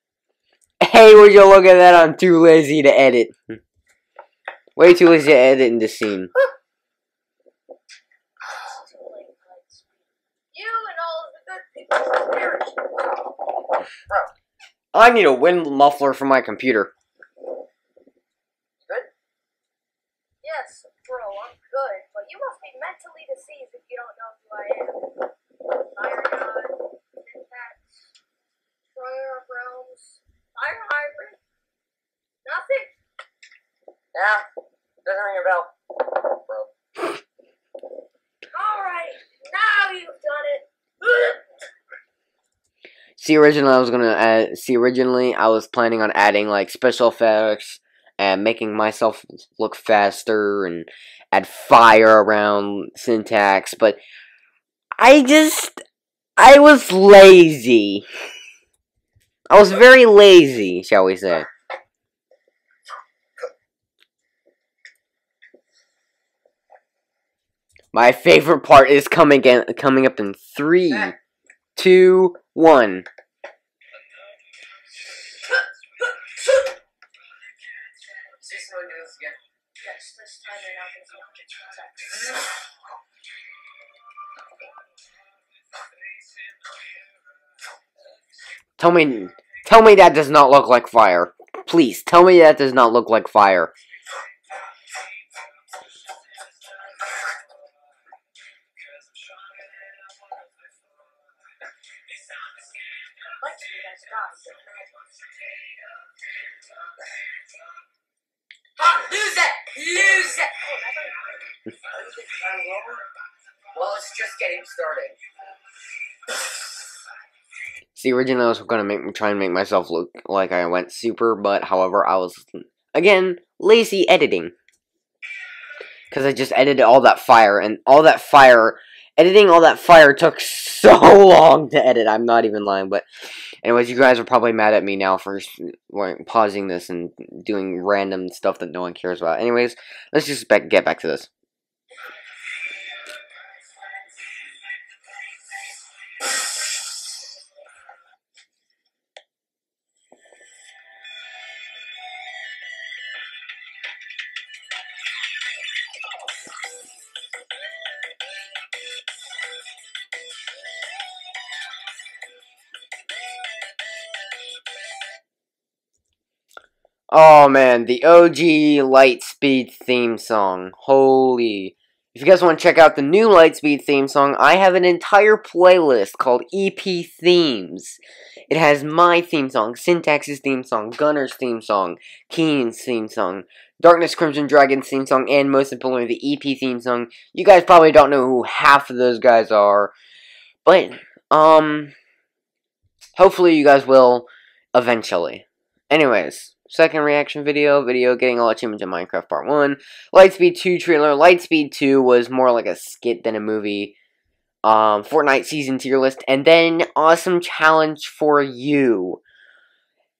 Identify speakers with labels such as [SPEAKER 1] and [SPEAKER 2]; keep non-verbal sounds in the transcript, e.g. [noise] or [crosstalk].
[SPEAKER 1] Hey, would you look at that? I'm too lazy to edit. Hmm. Way too lazy to edit in this scene. [laughs]
[SPEAKER 2] You and all of the good people perish.
[SPEAKER 1] Oh, I need a wind muffler for my computer.
[SPEAKER 2] Yes, bro, I'm good, but you must be mentally deceived if you don't know who I am. Fire God, Syntax, Destroyer of Realms, Fire Hybrid. Nothing.
[SPEAKER 3] Yeah, doesn't ring a bell. Bro.
[SPEAKER 2] Alright, now you've done it. [laughs]
[SPEAKER 1] See, originally I was gonna add. See, originally I was planning on adding like special effects and making myself look faster and add fire around syntax, but I just I was lazy. I was very lazy, shall we say? My favorite part is coming in, coming up in three, two, one. Tell me, tell me that does not look like fire. Please, tell me that does not look like fire.
[SPEAKER 3] Over? Well, it's just getting started.
[SPEAKER 1] See, originally I was gonna make try and make myself look like I went super, but however, I was again lazy editing because I just edited all that fire and all that fire. Editing all that fire took so [laughs] long to edit. I'm not even lying, but anyways, you guys are probably mad at me now for pausing this and doing random stuff that no one cares about. Anyways, let's just get back to this. Oh man, the OG Lightspeed theme song. Holy. If you guys want to check out the new Lightspeed theme song, I have an entire playlist called EP Themes. It has my theme song, Syntax's theme song, Gunner's theme song, Keenan's theme song, Darkness Crimson Dragon's theme song, and most importantly, the EP theme song. You guys probably don't know who half of those guys are, but, um, hopefully you guys will eventually. Anyways, second reaction video, video getting all achievements in Minecraft Part 1. Lightspeed 2 trailer. Lightspeed 2 was more like a skit than a movie. Um, Fortnite season tier list. And then awesome challenge for you.